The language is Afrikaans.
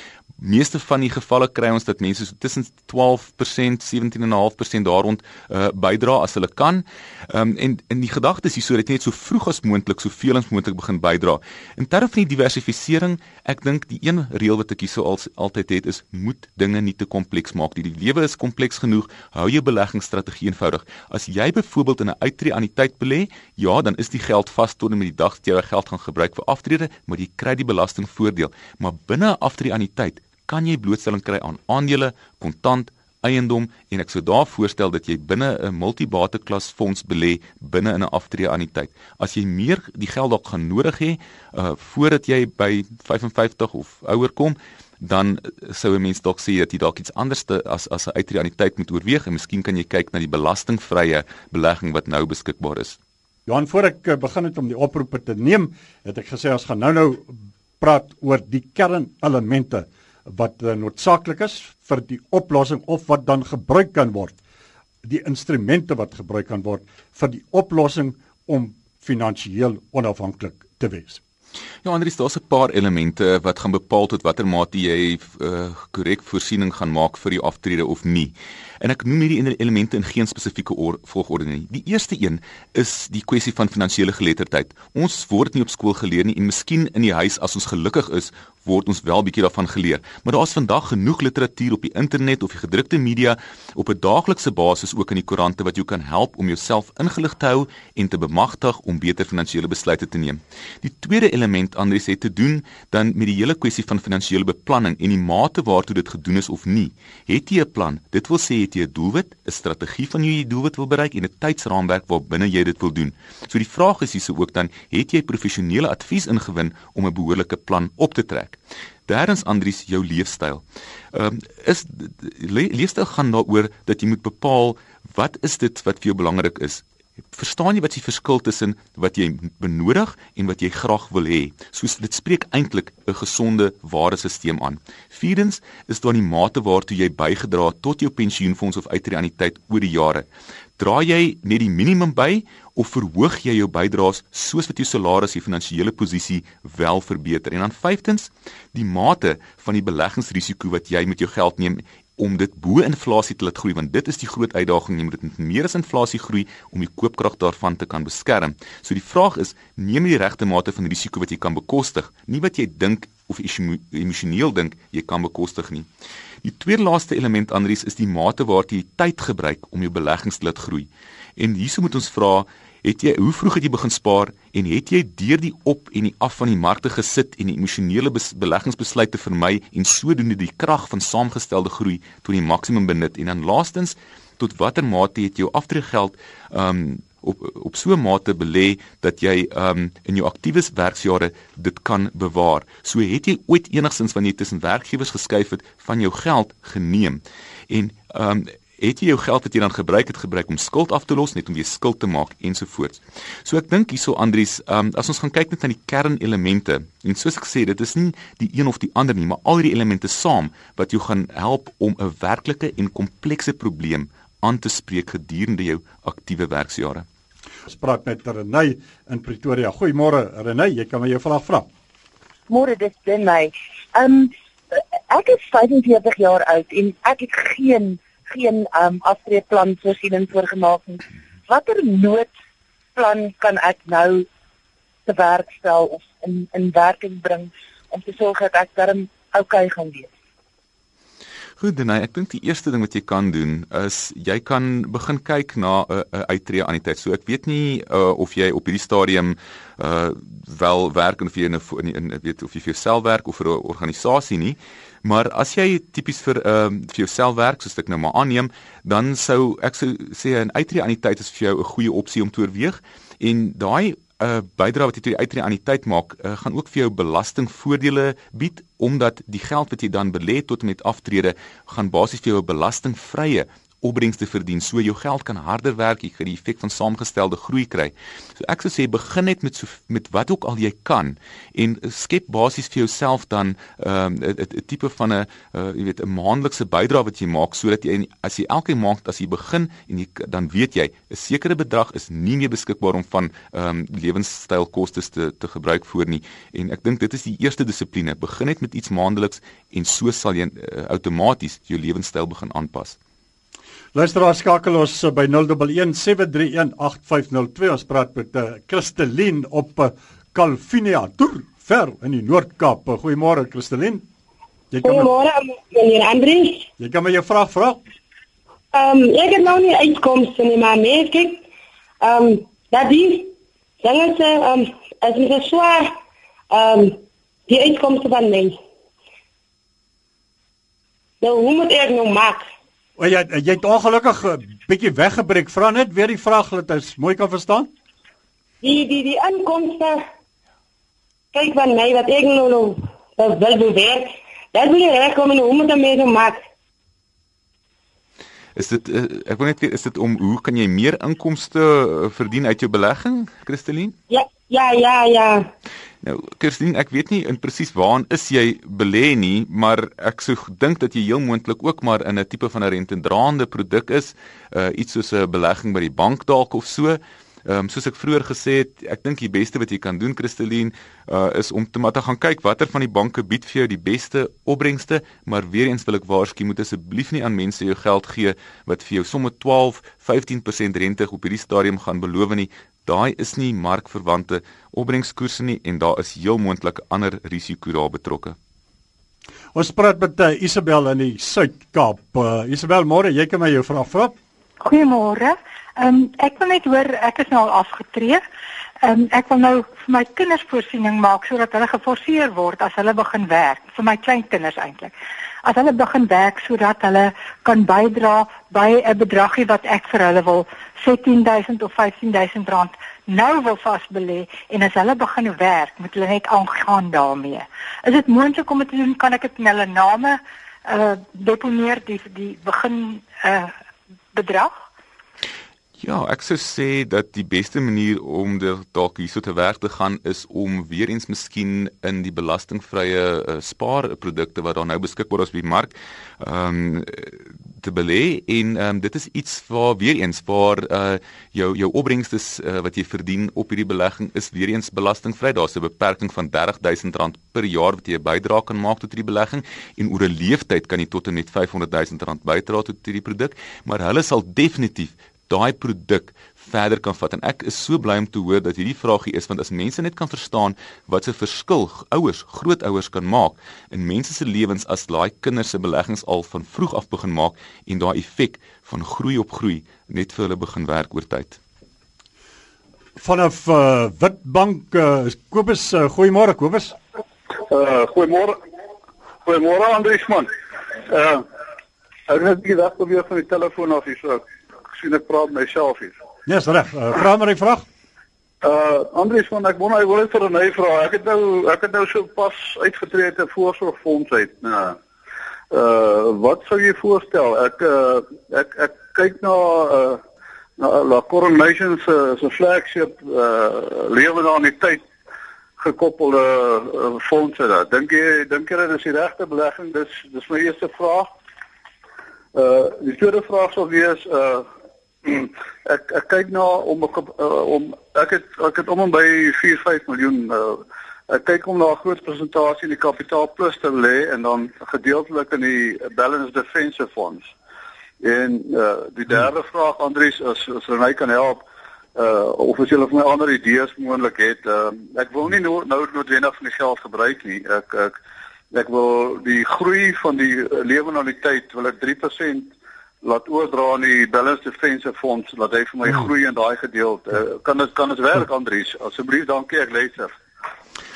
meeste van die gevalle kry ons dat mense so tussen 12%, 17.5% daar rond uh, bydra as hulle kan. Ehm um, en en die gedagte is hierso dat net so vroeg as moontlik soveel as moontlik begin bydra. In terme van die diversifisering, ek dink die een reël wat ek hierso al altyd het is moet dinge nie te kompleks maak nie. Die lewe is kompleks genoeg. Hou jou beleggingsstrategie eenvoudig. As jy byvoorbeeld in 'n uittreë anniteit belê, ja, dan is die geld vas tot en met die dag dat jy geld gaan gebruik vir aftrede, maar jy kry die belastingvoordeel. Maar binne 'n aftrede anniteit kan jy blootstelling kry aan aandele, kontant, eiendom en ek sou daar voorstel dat jy binne 'n multibate klas fonds belê binne in 'n aftrede anniteit. As jy meer die geld dalk gaan nodig hê uh voordat jy by 55 of ouer kom, dan sou 'n mens dalk sê dat jy dalk iets anders as as 'n uittrede anniteit moet oorweeg en miskien kan jy kyk na die belastingvrye belegging wat nou beskikbaar is. Johan, voor ek uh, begin het om die oproepe te neem, het ek gesê ons gaan nou-nou praat oor die kernelemente wat uh, noodsaaklik is vir die oplossing of wat dan gebruik kan word die instrumente wat gebruik kan word vir die oplossing om finansiëel onafhanklik te wees. Ja, Andries, daar's 'n paar elemente wat gaan bepaal tot watter mate jy uh, korrek voorsiening gaan maak vir die aftrede of nie. En ek noem hierdie elemente in geen spesifieke volgorde nie. Die eerste een is die kwessie van finansiële geletterdheid. Ons word nie op skool geleer nie en miskien in die huis as ons gelukkig is, word ons wel bietjie daarvan geleer. Maar daar's vandag genoeg literatuur op die internet of die gedrukte media op 'n daaglikse basis ook in die koerante wat jou kan help om jouself ingelig te hou en te bemagtig om beter finansiële besluite te neem. Die tweede element Andries het te doen dan met die hele kwessie van finansiële beplanning en die mate waartoe dit gedoen is of nie. Het jy 'n plan? Dit wil sê het jy 'n doelwit, 'n strategie van hoe jy die doelwit wil bereik en 'n tydsraamwerk waarbinne jy dit wil doen. So die vraag is hierso ook dan, het jy professionele advies ingewin om 'n behoorlike plan op te trek? Derdens Andries jou leefstyl. Ehm um, is le, leefstyl gaan daaroor dat jy moet bepaal wat is dit wat vir jou belangrik is verstaan jy wat die verskil tussen wat jy benodig en wat jy graag wil hê? Soos dit spreek eintlik 'n gesonde waardesisteem aan. Vierdens is daar die mate waartoe jy bygedra het tot jou pensioenfonds of uitreaniteit oor die jare. Dra jy net die minimum by of verhoog jy jou bydraes soos wat jou salaris en finansiële posisie wel verbeter? En dan vyftens, die mate van die beleggingsrisiko wat jy met jou geld neem om dit bo inflasie te laat groei want dit is die groot uitdaging jy moet dit meer as inflasie groei om die koopkrag daarvan te kan beskerm. So die vraag is neem jy die regte mate van risiko wat jy kan bekostig, nie wat jy dink of emosioneel dink jy kan bekostig nie. Die tweede laaste element Andries is die mate waartoe jy tyd gebruik om jou beleggings te laat groei. En hierso moet ons vra Het jy hoe vroeg het jy begin spaar en het jy deur die op en die af van die markte gesit en die emosionele beleggingsbesluite vermy en sodoende die krag van saamgestelde groei tot die maksimum benut en dan laastens tot watter mate het jou aftreegeld um op op so 'n mate belê dat jy um in jou aktiewe werksjare dit kan bewaar. So het jy ooit enigsins wanneer jy tussen werkgewers geskuif het van jou geld geneem en um het jy jou geld wat jy dan gebruik het gebruik om skuld af te los net om weer skuld te maak ensovoorts. So ek dink hierso Andries, um, as ons gaan kyk net na die kernelemente en soos ek sê, dit is nie die een of die ander nie, maar al hierdie elemente saam wat jou gaan help om 'n werklike en komplekse probleem aan te spreek gedurende jou aktiewe werksjare. Ons praat met Renay in Pretoria. Goeiemôre Renay, jy kan my jou vraag vra. Môre dis Renay. Ehm um, ek is 45 jaar oud en ek het geen geen um, aftreeplan voorsiening voorgemaak nie. Watter noodplan kan ek nou te werk stel of in in werking bring om te sorg dat ek darm oukei okay gaan wees? Goed, dan ek dink die eerste ding wat jy kan doen is jy kan begin kyk na 'n uh, uittreë aan die tyd. So ek weet nie uh, of jy op hierdie stadium uh wel werk of jy in 'n weet of jy vir jouself werk of vir 'n organisasie nie. Maar as jy tipies vir ehm uh, vir jouself werk, soos ek nou maar aanneem, dan sou ek sou sê 'n uittreë aan die tyd is vir jou 'n goeie opsie om te oorweeg. En daai 'n uh, bydra wat jy tot die uitreë aan die tyd maak, uh, gaan ook vir jou belastingvoordele bied omdat die geld wat jy dan belê tot met aftrede gaan basies vir jou 'n belastingvrye opbrengste verdien. So jou geld kan harder werk, jy kan die effek van saamgestelde groei kry. So ek sou sê begin net met so met wat ook al jy kan en skep basies vir jouself dan 'n um, 'n tipe van 'n uh, jy weet 'n maandelikse bydrae wat jy maak sodat jy as jy elke maand as jy begin en jy dan weet jy 'n sekere bedrag is nie meer beskikbaar om van ehm um, lewenstylkostes te te gebruik voor nie. En ek dink dit is die eerste dissipline. Begin net met iets maandeliks en so sal jy uh, outomaties jou lewenstyl begin aanpas. Luisteraar skakel ons eh, by 0117318502. Ons praat met uh, Christelien op uh, Calvinia, Tour, ver in die Noord-Kaap. Goeiemôre Christelien. Goeiemôre meneer Andries. Jy kan my jou vraag vra. Ehm um, ek het nou nie uitkomste nie, maar nee, kyk. Ehm um, dat die dinge se ehm as jy so ehm um, die uitkomste van mens. Nou, hoe moet ek nou maak? O jy jy het ongelukkig 'n bietjie weggebreek. Vra net weer die vraag dat jy mooi kan verstaan. Die die die inkomste kyk van my wat ek nou nou wil bewerk. Dat wil jy reg kom en hoe moet jy dit maak? Is dit uh, ek wil net weet is dit om hoe kan jy meer inkomste verdien uit jou belegging, Christelien? Ja, ja, ja, ja. Nou, Kirsten, ek weet nie in presies waaraan is jy belê nie, maar ek sou dink dat jy heel moontlik ook maar in 'n tipe van 'n rentedraande produk is, uh iets soos 'n belegging by die bank dalk of so. Ehm um, soos ek vroeër gesê het, ek dink die beste wat jy kan doen, Kristelien, uh is om te maar te gaan kyk watter van die banke bied vir jou die beste opbrengste, maar weer eens wil ek waarsku, moet asseblief nie aan mense jou geld gee wat vir jou somme 12, 15% rente op hierdie stadium gaan beloof nie. Daai is nie markverwante opbrengskoerse nie en daar is heel moontlik ander risiko daar betrokke. Ons praat met uh, Isabel in die Suid-Kaap. Uh, Isabel, môre, jy kan my jou vraag vra. Goeiemôre. Ehm um, ek wil net hoor, ek is nou al afgetree. Ehm um, ek wil nou vir my kinders voorsiening maak sodat hulle geforseer word as hulle begin werk, vir my kleinkinders eintlik as hulle begin werk sodat hulle kan bydra by 'n bedragie wat ek vir hulle wil 17000 of 15000 rand nou wil vasbelê en as hulle begin werk moet hulle net aangaan daarmee. Is dit moontlik om dit te doen? Kan ek dit in hulle name uh deponeer die die begin uh bedrag? Ja, ek sou sê dat die beste manier om dalk hierso te werk te gaan is om weer eens miskien in die belastingvrye uh, spaarprodukte wat daar nou beskikbaar is op die mark, ehm um, te belê en ehm um, dit is iets waar weer eens waar uh jou jou opbrengste uh, wat jy verdien op hierdie belegging is weer eens belastingvry. Daar's 'n beperking van R30000 per jaar wat jy 'n bydrae kan maak tot hierdie belegging en oor 'n leeftyd kan jy tot en met R500000 bydra tot hierdie produk, maar hulle sal definitief daai produk verder kan vat. En ek is so bly om te hoor dat hierdie vragie is want as mense net kan verstaan wat se verskil ouers grootouers kan maak in mense se lewens as daai kinders se beleggings al van vroeg af begin maak en daai effek van groei op groei net vir hulle begin werk oor tyd. Vanaf uh, Witbank uh, Kobus uh, goeiemôre Kobus. Uh, goeiemôre. Goeiemôre Andriesman. Uh, ek het net gedag probeer van die telefoon af hier so sien ek praat myself hier. Ja, yes, reg. Uh, vra maar 'n vraag. Uh Andries van ek wou nou wil vir 'n vraag. Ek het nou ek het nou so pas uitgetree uit 'n voorsorgfonds uit. Nou uh wat sou jy voorstel? Ek uh ek ek kyk na uh na La Coronation se se flagship uh lewe daar in die tyd gekoppelde uh, fondse daar. Dink jy dink jy dit is die regte belegging? Dis dis my eerste vraag. Uh die tweede vraag sou wees uh. ek ek kyk na om ek, uh, om ek het ek het om en by 4 5 miljoen uh, ek kyk om na 'n groot persentasie in die kapitaal plus te lê en dan gedeeltelik in die balance defensive funds. En uh, die derde hmm. vraag Andries as as Renay kan help uh of as jy of my ander idees moontlik het. Uh, ek wil nie nou nou noodwendig van die geld gebruik nie. Ek ek ek wil die groei van die lewenaliteit wil ek 3% laat oordra aan die balance defensive fonds laat hy vir my hmm. groei in daai gedeelte. Uh, kan dit kan dit werk Andries? Asseblief dankie ek luister.